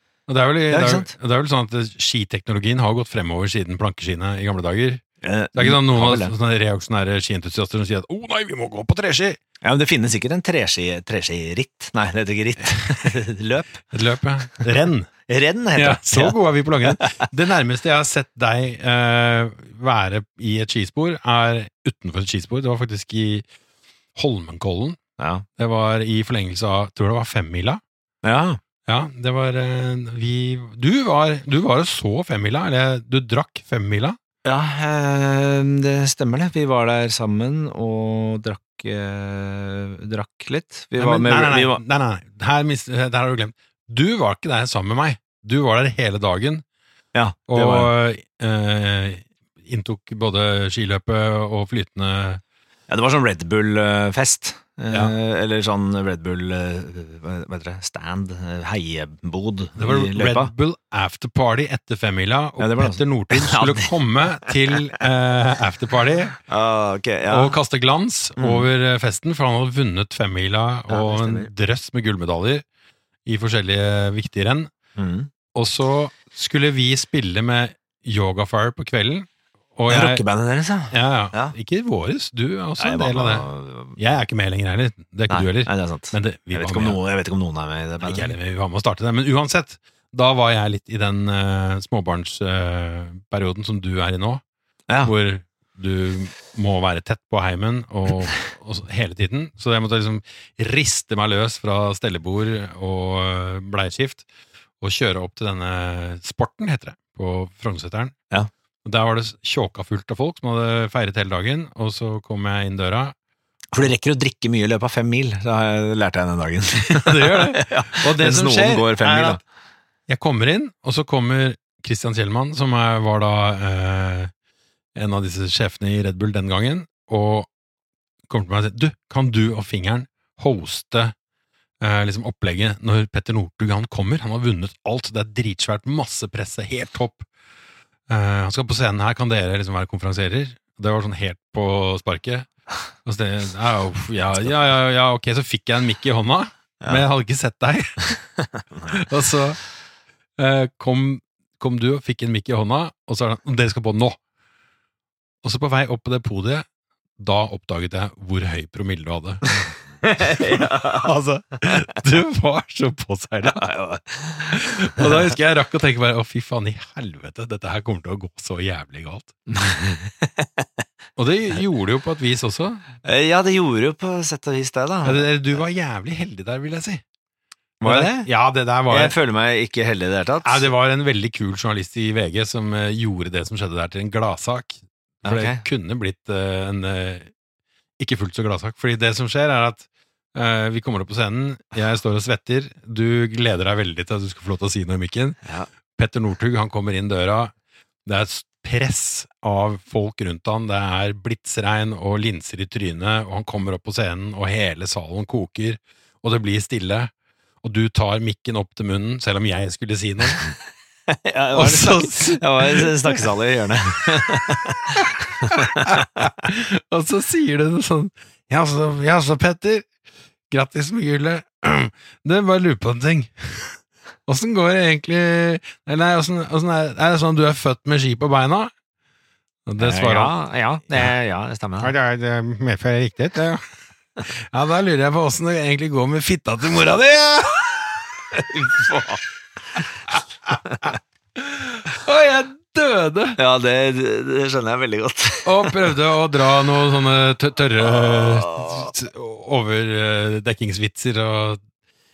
Og det er vel, Ja, ikke det er, sant? det er vel sånn at eh, skiteknologien har gått fremover siden plankeskiene i gamle dager. Eh, Det er ikke sånn noen har av vel det. sånne reaksjonære skientusiaster som sier at 'Å nei, vi må gå på treski!' Ja, men det finnes sikkert en treski- treskiritt. Nei, det heter ikke ritt. Løp. Et løp, ja. Renn. Renn heter Ja, det. så gode er vi på langrenn. Det nærmeste jeg har sett deg eh, være i et skispor, er utenfor et skispor. Det var faktisk i Holmenkollen. Ja. Det var i forlengelse av, tror det var femmila. ja. Ja, det var eh, vi, du, var, du var og så femmila, eller du drakk femmila. Ja, eh, det stemmer det. Vi var der sammen og drakk, eh, drakk litt. Vi Nei, var men- med nei, nei, vi nei, var, nei, nei, nei. Her, mis, der har du glemt. Du var ikke der sammen med meg. Du var der hele dagen Ja, det var og eh, inntok både skiløpet og flytende Ja, det var sånn Red Bull-fest. Eh, Ja. Eller sånn Red Bull eh, Hva hva heter det? Stand? eh, Heiebod Det var i løypa. Red Bull afterparty etter femmila, og Ja, det var det Petter Northug skulle Ja, det- komme til eh, afterparty Ah, ok, ja. og kaste glans Mm. over eh, festen, for han hadde vunnet femmila Ja, det og en stemmer. drøss med gullmedaljer i forskjellige viktige renn. mm. Og så skulle vi spille med Yogafire på kvelden, og Det er jeg Rockebandet deres, ja. ja, ja. Ja. Ikke våres, du er også Nei, jeg en var del av det. med- Jeg er ikke med lenger heller, det er ikke Nei, du heller. Nei, det er sant. Men det, vi Jeg vet, var ikke om med. noen, jeg vet ikke om noen er med i det Nei, ikke bandet. heller, vi var med å starte det. Men uansett, da var jeg litt i den eh, småbarnsperioden eh, som du er i nå, Ja. hvor du må være tett på heimen og, og så- hele tiden. Så jeg måtte liksom riste meg løs fra stellebord og eh, bleieskift og kjøre opp til denne sporten, heter det, på Frognerseteren. Ja. Og Der var det s- tjåka fullt av folk som hadde feiret hele dagen, og så kom jeg inn døra. For du rekker å drikke mye i løpet av fem mil, det har jeg- lærte jeg den dagen. Det gjør det. ja. Og det Mens som noen skjer, går fem mil, er da. at jeg kommer inn, og så kommer Christian Kjellmann, som er, var da eh, en av disse sjefene i Red Bull den gangen, og kommer til meg og sier Du, kan du og fingeren hoste eh, liksom opplegget når Petter Northug han kommer? Han har vunnet alt, det er dritsvært, masse presse, helt topp. Eh, han skal på scenen her, kan dere liksom være konferansierer? Det var sånn helt på sparket. Og så, det- ja, uff, ja, ja, ja, ja, ok, så fikk jeg en mikk i hånda. Ja. Men jeg hadde ikke sett deg. og så eh, kom, kom du og fikk en mikk i hånda, og så er det dere skal på nå. Og så på vei opp på det podiet, da oppdaget jeg hvor høy promille du hadde. ja. Altså, du var så påseila. Ja, Og da husker jeg jeg rakk å tenke bare å fy faen i helvete, dette her kommer til å gå så jævlig galt. Og det gjorde det jo på et vis også. ja. Eh, ja, det gjorde jo på sett og vis det, da. Eller, Du var jævlig heldig der, vil jeg si. Var jeg det? Ja, det der var Jeg føler meg ikke heldig i det hele tatt. Nei, det var en veldig kul journalist i VG som eh, gjorde det som skjedde der til en gladsak. For det Ok. kunne blitt eh, en eh, ikke fullt så gladsak. Fordi det som skjer, er at eh, vi kommer opp på scenen, jeg står og svetter, du gleder deg veldig til at du skal få lov til å si noe i mikken. Ja. Petter Northug, han kommer inn døra, det er et press av folk rundt han, det er blitsregn og linser i trynet, og han kommer opp på scenen, og hele salen koker, og det blir stille. Og du tar mikken opp til munnen, selv om jeg skulle si noe. Jeg var, Og en så, snakke- jeg var i en snakkesal i hjørnet. og så sier du noe sånn Ja, så, ja, så Petter, grattis med gullet. Du, bare lurer på en ting. Åssen går det egentlig Eller nei, åssen åssen er, er det sånn at du er født med ski på beina? Og det svarer han. Ja, ja, det, ja, det stemmer. Eh, Ja, det er- det medfører riktighet, det. Ja. ja, da lurer jeg på åssen det egentlig går med fitta til mora di! ja. Og jeg døde! Ja, det, det skjønner jeg veldig godt. Og prøvde å dra noen sånne tø- tørre Åh. t- overdekkingsvitser, og